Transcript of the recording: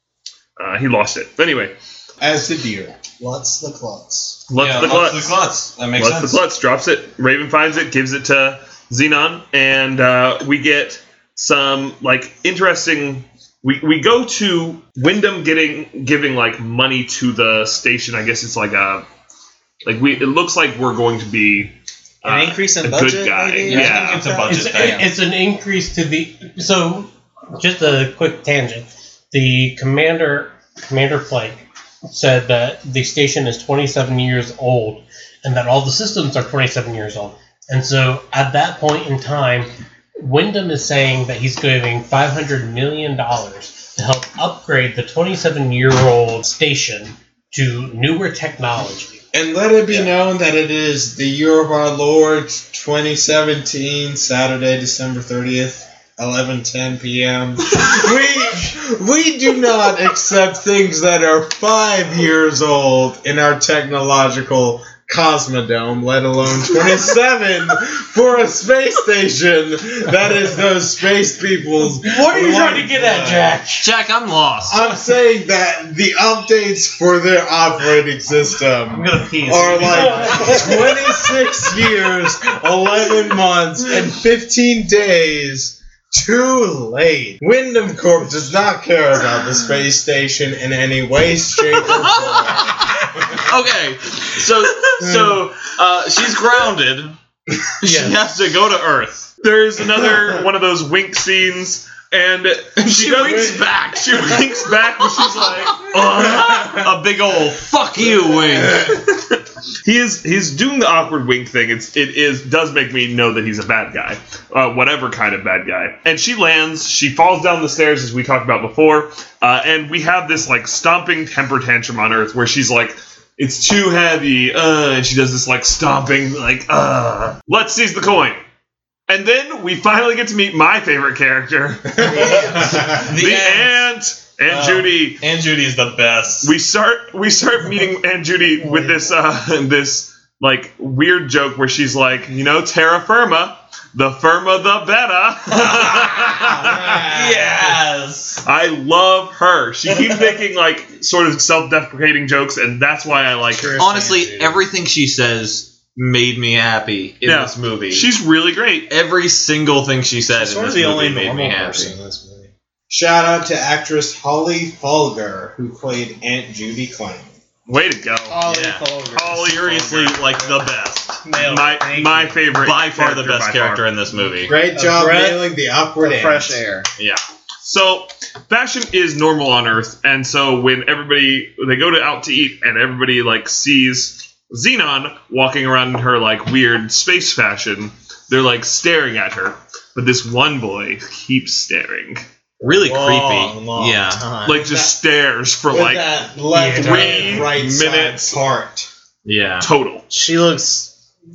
Uh, he lost it anyway. As the deer. What's the klutz? Lutz yeah, the klutz. Lutz the klutz. That makes Lutz sense. the Klutz drops it. Raven finds it, gives it to Xenon, and uh, we get some like interesting. We, we go to Wyndham getting giving like money to the station. I guess it's like a like we. It looks like we're going to be An uh, increase in a budget? good guy. maybe, or Yeah. something It's a like that? budget It's, it's an increase to the so just a quick tangent. The commander Commander Flake said that the station is 27 years old and that all the systems are 27 years old. And so at that point in time, Wyndham is saying that he's giving 500 million dollars to help upgrade the 27 year old station to newer technology. And let it be known that it is the year of our Lord 2017, Saturday, December 30th, 11:10 p.m. we we do not accept things that are 5 years old in our technological cosmodome, let alone 27 for a space station that is those space people's What are you trying to get at, Jack? Jack, I'm lost. I'm saying that the updates for their operating system I'm gonna pee. are like 26 years, 11 months, and 15 days too late. Wyndham Corp does not care about the space station in any way, shape, or form. Okay, so so uh, she's grounded. She has to go to Earth. There's another one of those wink scenes, and She, does- winks back. She winks back, and she's like, Ugh, a big old fuck you wink. he is he's doing the awkward wink thing. It's it is does make me know that he's a bad guy, uh, whatever kind of bad guy. And she lands. She falls down the stairs as we talked about before, uh, and we have this like stomping temper tantrum on Earth where she's like. It's too heavy, uh, and she does this like stomping, like, uh. Let's seize the coin. And then we finally get to meet my favorite character, the, ant. and Uh, Judy. And Judy's the best. We start we start meeting Aunt Judy with this uh, this like weird joke where she's like, you know, terra firma, the firma the better. yes. I love her. She keeps making like sort of self-deprecating jokes, and that's why I like her. Honestly, everything she says made me happy in Yeah. this movie. She's really great. every single thing she said in sort of this the movie only made me normal happy. person in this movie. Shout out to actress Holly Fulger, who played Aunt Judy Klein. Way to go. Holly Yeah. Fulger. Holly Seriously, like the best. my my favorite, By far the best by character far. in this movie. Great job breath nailing the awkward The ant. fresh air. So, fashion is normal on Earth, and so when everybody they go to out to eat, and everybody like sees Xenon walking around in her like weird space fashion, they're like staring at her. But this one boy keeps staring, Really Long, creepy. long yeah. time. like just stares for With like that left three and right side minutes. part. Yeah. total. she looks